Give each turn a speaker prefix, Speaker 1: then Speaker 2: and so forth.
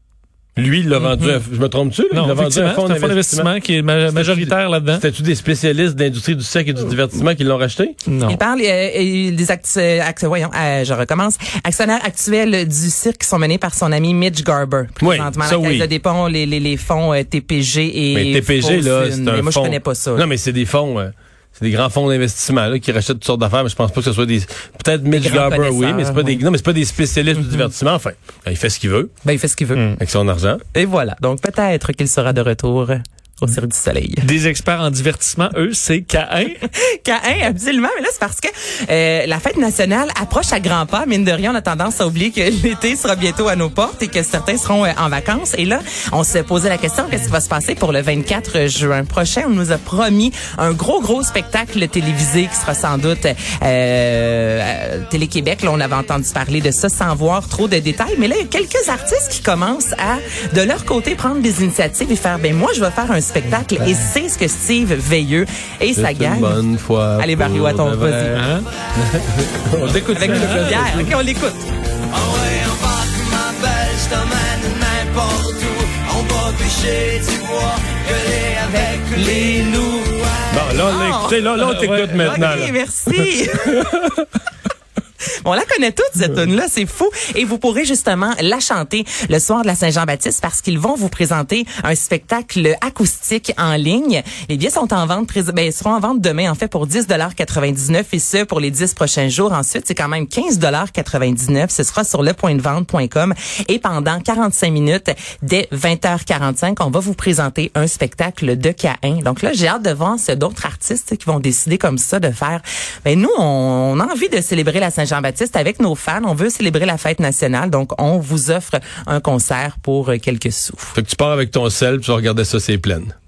Speaker 1: Lui, il l'a vendu. un- je me trompe-tu? il a vendu un fonds
Speaker 2: c'est un fonds
Speaker 1: d'investissement.
Speaker 2: qui est ma- majoritaire là-dedans.
Speaker 1: C'était-tu des spécialistes de l'industrie du cirque et du divertissement qui l'ont racheté?
Speaker 2: Non.
Speaker 3: Il parle euh, euh, des actes, euh, actes- voyons, euh, je recommence. Actionnaires actuels du cirque qui sont menés par son ami Mitch Garber.
Speaker 1: Oui, ça,
Speaker 3: la
Speaker 1: oui.
Speaker 3: de dépôt, les, les, les fonds euh, TPG et
Speaker 1: Mais TPG, là, c'est un
Speaker 3: Mais moi,
Speaker 1: fonds.
Speaker 3: je connais pas ça.
Speaker 1: Non, mais c'est des fonds, euh, c'est des grands fonds d'investissement là, qui rachètent toutes sortes d'affaires, mais je pense pas que ce soit des. Peut-être Mitch Garber, oui, mais c'est pas des.
Speaker 3: oui.
Speaker 1: Non, mais c'est pas des spécialistes du divertissement. Enfin, il fait ce qu'il veut
Speaker 3: Ben, il fait ce qu'il veut.
Speaker 2: Mm.
Speaker 1: avec son argent.
Speaker 3: Et voilà. Donc, peut-être qu'il sera de retour au Cirque du Soleil.
Speaker 2: Des experts en divertissement, eux, c'est K1.
Speaker 3: K1, absolument. Mais là, c'est parce que euh, la fête nationale approche à grands pas. Mine de rien, on a tendance à oublier que l'été sera bientôt à nos portes et que certains seront euh, en vacances. Et là, on se posait la question, qu'est-ce qui va se passer pour le 24 juin prochain? On nous a promis un gros, gros spectacle télévisé qui sera sans doute euh, Télé-Québec. Là, on avait entendu parler de ça sans voir trop de détails. Mais là, il y a quelques artistes qui commencent à, de leur côté, prendre des initiatives et faire, ben moi, je vais faire un spectacle et c'est ce que Steve Veilleux et sa gang.
Speaker 1: bonne fois.
Speaker 3: Allez, attends,
Speaker 1: de
Speaker 3: vas-y.
Speaker 2: Hein?
Speaker 1: On t'écoute
Speaker 3: Avec une bière. OK, on l'écoute.
Speaker 4: Ah ouais, embarque ma belle, je t'emmène n'importe où. On va pêcher du bois, gueuler avec les loups.
Speaker 1: Bon, là, on l'a écouté. Là, là, on t'écoute
Speaker 2: Ouais.
Speaker 1: maintenant.
Speaker 3: OK,
Speaker 1: là.
Speaker 3: merci. On la connaît toute, cette tune-là, c'est fou. Et vous pourrez justement la chanter le soir de la Saint-Jean-Baptiste parce qu'ils vont vous présenter un spectacle acoustique en ligne. Les billets sont en vente, ben, ils seront en vente demain, en fait, pour 10,99 et ce, pour les 10 prochains jours. Ensuite, c'est quand même 15,99 Ce sera sur lepointdevente.com et pendant 45 minutes, dès 20h45, on va vous présenter un spectacle de Caïn. Donc là, j'ai hâte de voir ce d'autres artistes qui vont décider comme ça de faire. Ben nous, on, on a envie de célébrer la Saint-Jean-Baptiste avec nos fans. On veut célébrer la fête nationale, donc on vous offre un concert pour euh, quelques sous.
Speaker 1: Fait que tu pars avec ton sel, puis tu vas regarder ça, c'est pleine.